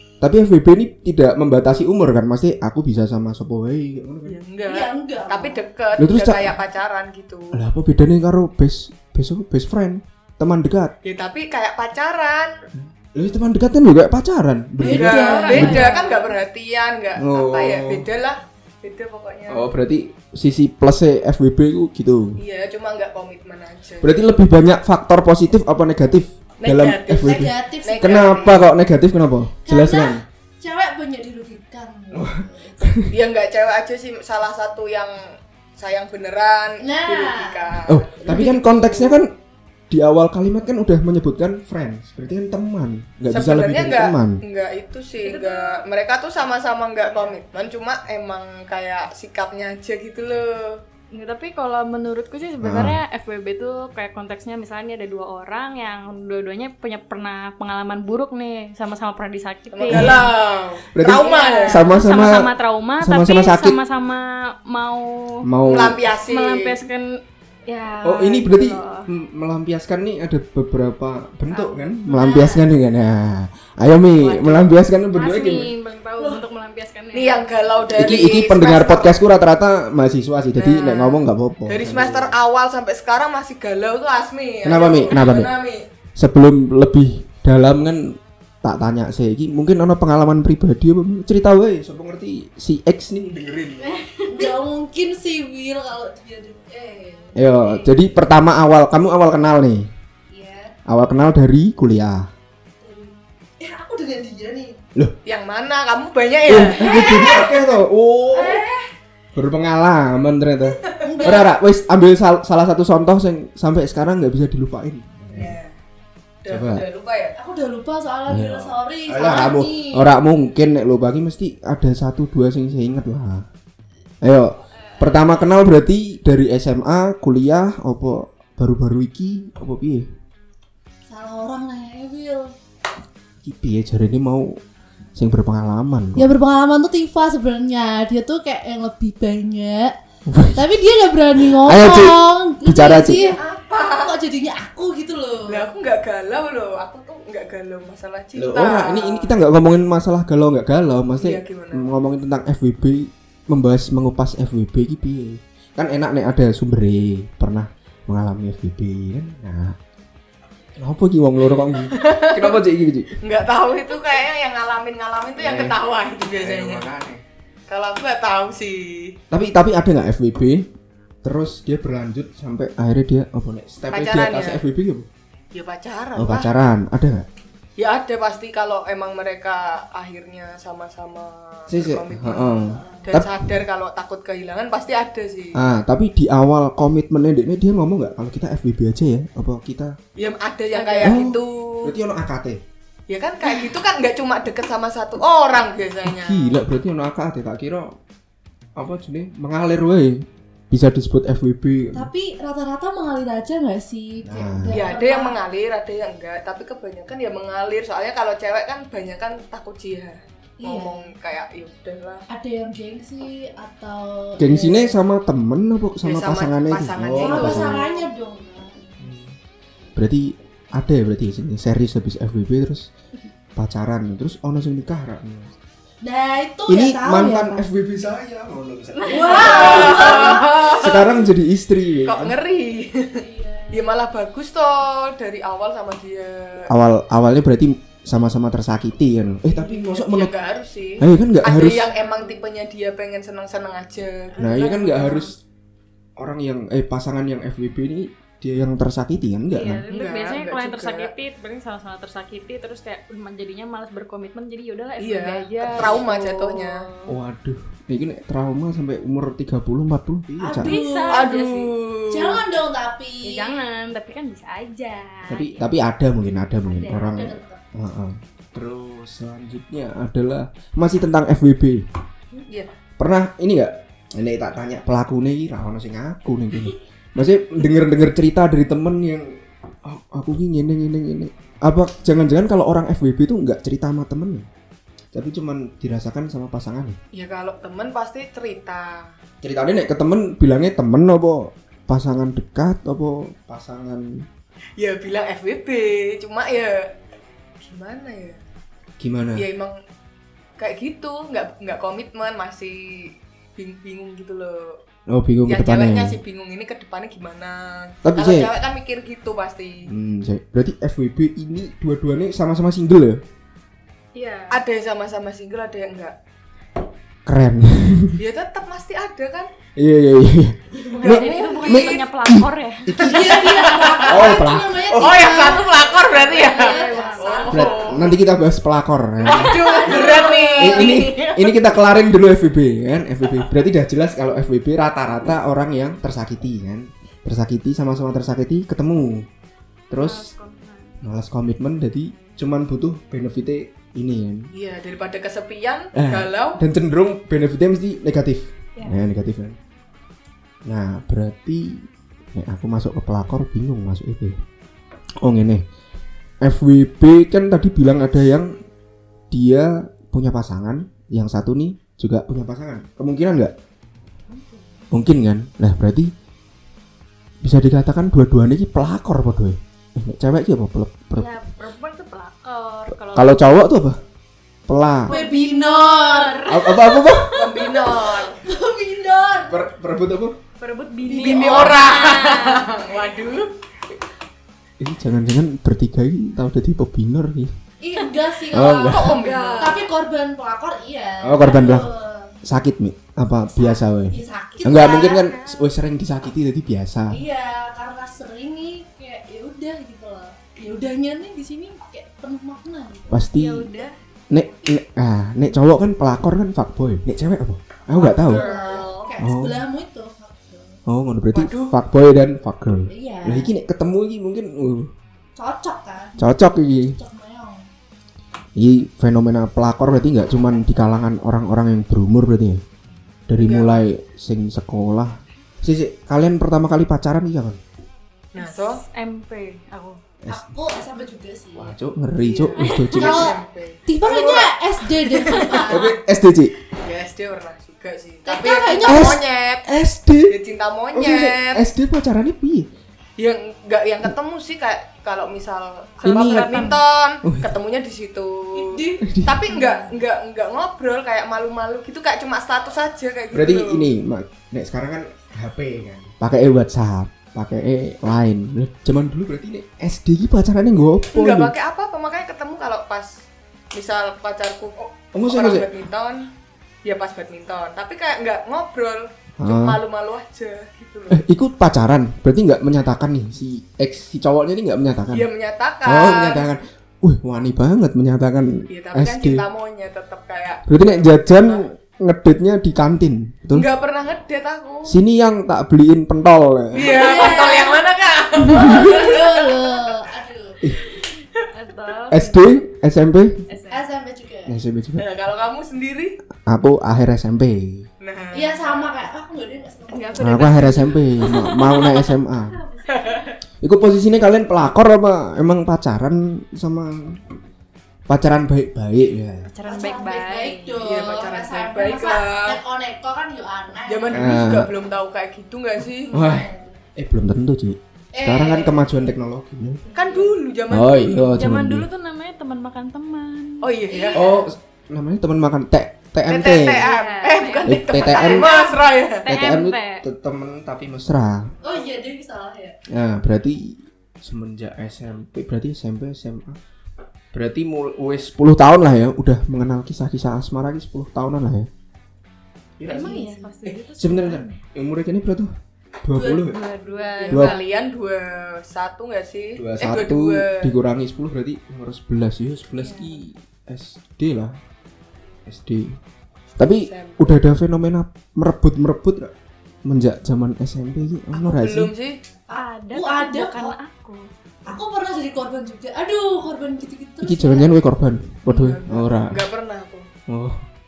tapi FWB ini tidak membatasi umur kan Maksudnya aku bisa sama sopo wae kayak ngono kan. Ya, enggak. iya enggak Tapi deket, Loh, terus udah ca- kayak pacaran gitu. lah apa bedanya karo best best apa? best friend teman dekat Ya tapi kayak pacaran. lu teman dekat kan juga pacaran Bener. beda Beda. beda kan nggak perhatian nggak Oh. apa ya beda lah beda pokoknya oh berarti sisi plusnya FWB itu gitu iya cuma nggak komitmen aja berarti lebih banyak faktor positif apa negatif, dalam Negatif. FWB negatif sih Neg- kenapa kok negatif kenapa jelaskan karena cewek banyak dirugikan ya nggak cewek aja sih salah satu yang sayang beneran Nah. dirugikan Oh, tapi kan konteksnya kan di awal kalimat kan udah menyebutkan friends, berarti kan teman, nggak bisa lebih sebenarnya dari nggak teman. nggak itu sih nggak mereka tuh sama-sama nggak komitmen cuma emang kayak sikapnya aja gitu loh Nggak, tapi kalau menurutku Ah. sih sebenarnya FWB itu kayak konteksnya misalnya ada dua orang yang dua-duanya punya pernah pengalaman buruk nih sama-sama pernah disakiti Sama galau. Berarti Trauma. ya. sama-sama sama-sama trauma sama-sama tapi sakit. sama-sama mau mau Melampiasi. melampiaskan ya Oh ini berarti gitu loh. m- melampiaskan nih ada beberapa bentuk kan? Ah. Melampiaskan juga nah. Ayo Mi, melampiaskan Mas bentuknya gimana? nih belum tahu untuk melampiaskannya Ini yang galau dari Nah. Iki iki pendengar semester- podcastku rata-rata mahasiswa sih. Jadi nek ngomong nggak apa-apa. Kan? Dari semester awal sampai sekarang masih galau tuh Asmi. Kenapa, Mi? Kenapa, Mi? Kenapa, Mi? Sebelum lebih dalam kan tak tanya saya iki mungkin ono pengalaman pribadi apa Mi? cerita wae sapa ngerti si X nih dengerin. Gak mungkin sih Will kalau dia di- eh Yo, jadi pertama awal kamu awal kenal nih. ya Awal kenal dari kuliah. eh aku dengan dia nih Yang mana? Kamu banyak ya? Aku dulu akeh to. Oh. Berpengalaman ternyata. Ora ora, wis ambil sal- salah satu contoh sing sampai sekarang nggak bisa dilupain. Udah, Coba. udah lupa ya? aku udah lupa soalnya Iya. Will sorry Alah kamu ora mungkin nek lupa iki mesti ada satu dua sing saya inget lah. Ayo, pertama kenal berarti dari SMA, kuliah, opo baru-baru iki, opo piye? salah orang lah ya Will Iki piye jarene mau sing berpengalaman. ya berpengalaman tuh Tifa sebenarnya dia tuh kayak yang lebih banyak tapi dia gak berani ngomong Ayo, Ci. Ngerti Bicara, gak Ci. sih? apa kok jadinya aku gitu loh Lah aku nggak galau loh. Aku tuh nggak galau masalah cinta. Loh, ora, ini ini kita nggak ngomongin masalah galau nggak galau, maksudnya Iya, gimana? ngomongin tentang FWB, membahas mengupas FWB iki piye. Kan enak nek ada sumbernya pernah mengalami FWB kan. Nah. Kenapa iki wong loro kok ngene? Kenapa cek iki, Cik? nggak tahu itu kayaknya yang ngalamin ngalamin tuh yang Eh. ketawa itu biasanya. Kalau aku nggak tahu sih. Tapi tapi ada nggak FWB? Terus dia berlanjut sampai akhirnya dia apa nek step di Pacaran atas ya? FWB ya? Bu? Ya pacaran. Oh, lah. pacaran, ada nggak? Ya ada pasti kalau emang mereka akhirnya sama-sama Sih, sih. berkomitmen. Heeh. dan Tap- sadar kalau takut kehilangan pasti ada sih. Ah, tapi di awal komitmennya dia dia ngomong nggak kalau kita FWB aja ya? Apa kita Ya ada yang kayak Oh. gitu. berarti ono AKT? Ya kan kayak gitu kan nggak cuma deket sama satu orang biasanya. Gila berarti ono akad tak kira apa jenis mengalir wae bisa disebut FWB. tapi rata-rata mengalir aja gak sih Kayak Nah. udah Ya ada yang mengalir, ada yang enggak. Tapi kebanyakan ya mengalir. Soalnya kalau cewek kan banyak kan takut jihad. Iya. Ngomong kayak ya udahlah. ada yang gengsi atau Gengsinya sama temen apa sama, Ya, sama pasangannya? itu? pasangannya gitu. Oh, sama itu. pasangan. pasangannya dong Berarti ada ya berarti sini serius habis FWB terus pacaran terus ono sing nikah ra? nah itu Ini ya tahu mantan ya, Pak. FWB saya. ngono misalnya. Ah, Sekarang jadi istri. ya kan? Kok ngeri. Iya. ya malah bagus toh dari awal sama dia. Awal awalnya berarti sama-sama tersakiti kan. Eh tapi Ya, masuk ya menurut nggak harus sih. Nah, iya kan nggak ada harus. yang emang tipenya dia pengen senang-senang aja. Nah, iya kan nggak harus orang yang eh pasangan yang FWB ini dia yang tersakiti kan enggak Iya, kan? tapi Enggak, biasanya enggak kalau yang juga. tersakiti, paling sama-sama tersakiti, terus kayak jadinya malas berkomitmen, jadi ya yaudahlah FWB Iya, aja. trauma gitu. jatuhnya. Waduh, ini nek trauma sampai umur 30 40 piye, iya, Cak? Aduh. Bisa iya aja sih. Aduh. jangan dong tapi Ya, jangan, tapi kan bisa aja. Tapi tapi ada mungkin ada mungkin Ada, orang. Ada tetap. Heeh. Terus selanjutnya adalah masih tentang FWB. Iya. Pernah ini enggak? Ini tak tanya pelaku nih, ra ono sing ngaku nih gini. Masih denger-denger cerita dari temen yang "Oh, aku ini ngene ngene ngene. Apa jangan-jangan kalau orang FWB itu enggak cerita sama temennya? Tapi cuman dirasakan sama pasangannya. Ya kalau temen pasti cerita. Ceritanya nek ke temen bilangnya temen apa pasangan dekat apa pasangan Ya bilang FWB, cuma ya gimana ya? gimana? ya emang kayak gitu nggak nggak komitmen masih bing- bingung gitu loh Oh bingung yang ke depannya. ceweknya sih bingung ini ke depannya gimana Tapi kalau sih- cewek kan mikir gitu pasti Hmm, saya- berarti FWB ini dua-duanya sama-sama single ya? Iya. ada yang sama-sama single ada yang enggak Keren. ya tetap pasti ada kan Iya iya iya. Jadi itu bukan Mi- hanya pelakor ya. Iya, iya. Oh, Itu pelak. namanya oh yang satu pelakor berarti ya Pelakor. Berat. Oh. Nanti kita bahas pelakor. ya. aduh berat nih Eh, ini ini kita kelarin dulu FWB kan FWB berarti udah jelas kalau FWB rata-rata orang yang tersakiti kan tersakiti sama-sama tersakiti ketemu terus malas komitmen jadi cuman butuh benefitnya ini kan iya daripada kesepian Eh. galau dan cenderung benefitnya mesti negatif Iya. nah, negatif kan Nah, berarti nek aku masuk ke pelakor bingung masuk itu. Oh, ngene. FWB kan tadi bilang ada yang dia punya pasangan, yang satu nih juga punya pasangan. Kemungkinan nggak? Mungkin kan? Nah, berarti bisa dikatakan dua-duanya ini pelakor apa dua? Eh, nek cewek iki apa? Pel- pel- ya perempuan tuh pelakor kalau Kalau cowok tuh apa? Pelak. Webinar. Apa apa apa? apa? Kombinor. Webinar. Per- perebut apa? perebut bini, Bini Waduh. Ini jangan-jangan bertiga ini tahu jadi pebiner nih. Ih, Iya, enggak sih. Oh, lah. enggak. Kok kombinor? Tapi korban pelakor iya. Oh, korban Betul. Sakit mi? Apa biasa weh? Iya, sakit. Enggak lah. mungkin kan wes sering disakiti jadi biasa. Iya, karena sering nih kayak ya udah gitu loh. Ya udahnya nih di sini kayak penuh makna gitu. Pasti ya udah nek, nek ah nek cowok kan pelakor kan fuckboy. Nek cewek apa? Aku nggak tahu. Girl, Kayak Iya. Oh. sebelahmu itu. Oh, ngono berarti Waduh. fuckboy dan fuckgirl. Iya. Nah, iki nek ketemu iki mungkin uh, Cocok kan? cocok iki. Cocok meong. Iki fenomena pelakor berarti nggak cuman di kalangan orang-orang yang berumur berarti ya. Dari mulai sing sekolah. Si, si, kalian pertama kali pacaran iya kan? Nah, so SMP aku Aku SMP juga sih. Wah, cuk, Iya. ngeri cuk. Wis dojo. Kalau tipe kayaknya SD deh. Tapi SD, Cik. ya SD pernah juga sih. TK Tapi ya kayaknya cinta S. monyet. SD. Ya cinta Oh, si, si, monyet. SD pacarannya piye? Yang enggak yang ketemu sih kayak kalau misal Ini- ya. Oh, iya. sepak badminton, ketemunya di situ. Tapi enggak enggak enggak ngobrol kayak malu-malu gitu kayak cuma status aja kayak gitu. Berarti loh. ini, Mak. Nek sekarang kan HP kan. Pakai WhatsApp, pakai e Line. Lah, Zaman dulu berarti nek SD iki pacarannya nggo opo? enggak lho? pakai apa-apa makanya ketemu kalau pas misal pacarku oh, Enggak sih, orang enggak sih. badminton ya pas badminton tapi kayak nggak ngobrol Ah. cuma malu-malu aja gitu loh Eh, ikut pacaran. Berarti nggak menyatakan nih si ex si cowoknya ini nggak menyatakan. dia Ya menyatakan Oh, menyatakan. Wih, wani banget menyatakan ya tapi kan SD. cinta monyet tetap kayak Berarti nek jajan ngeditnya di kantin, betul? nggak pernah ngedet aku Sini yang tak beliin pentol. iya kontol yang mana kak Aduh, loh. aduh. Eh. atau SD, SMP, SMP juga. SMP juga. nah, kalau kamu sendiri Aku akhir SMP. nah Iya sama kayak aku nggak ada nggak sama. enggak aku Nah, aku akhir SMP ma- mau naik SMA. Iku posisinya kalian pelakor apa emang pacaran sama pacaran baik-baik ya? pacaran Pacaran baik-baik dong. Iya, pacaran SMP, baik-baik masa lah. Neko-neko kan yo aneh. zaman dulu Ah. juga belum tahu kayak gitu nggak sih Wah, eh belum tentu sih. Sekarang kan kemajuan teknologi. ya. kan dulu zaman Oh iya, Eh. zaman dulu tuh namanya teman makan teman oh iya ya Oh, s- namanya teman makan T TMT. TTM eh bukan Eh, TTM. Mesra ya TTM TMT. itu temen tapi mesra. Oh iya dia salah ya. Nah, berarti semenjak SMP, berarti SMP SMA berarti mul wis 10 tahun lah ya udah mengenal kisah-kisah asmara ini 10 tahunan lah ya. Iya emang ya pasti gitu Sebenarnya umurnya kini berapa tuh? 20 ya? dua-dua Dua- kalian dua satu nggak sih eh dua Iya. 21 dikurangi 10 berarti umur 11 ya 11 ki SD lah SD tapi udah ada fenomena merebut-merebut nggak? menjak zaman SMP ini ono nggak sih? belum sih ada Oh, tapi ada bukan kok. aku Aku pernah jadi korban juga. Aduh, korban gitu-gitu. ya. Iki jangan-jangan we korban. Waduh, ora. nggak pernah aku Oh.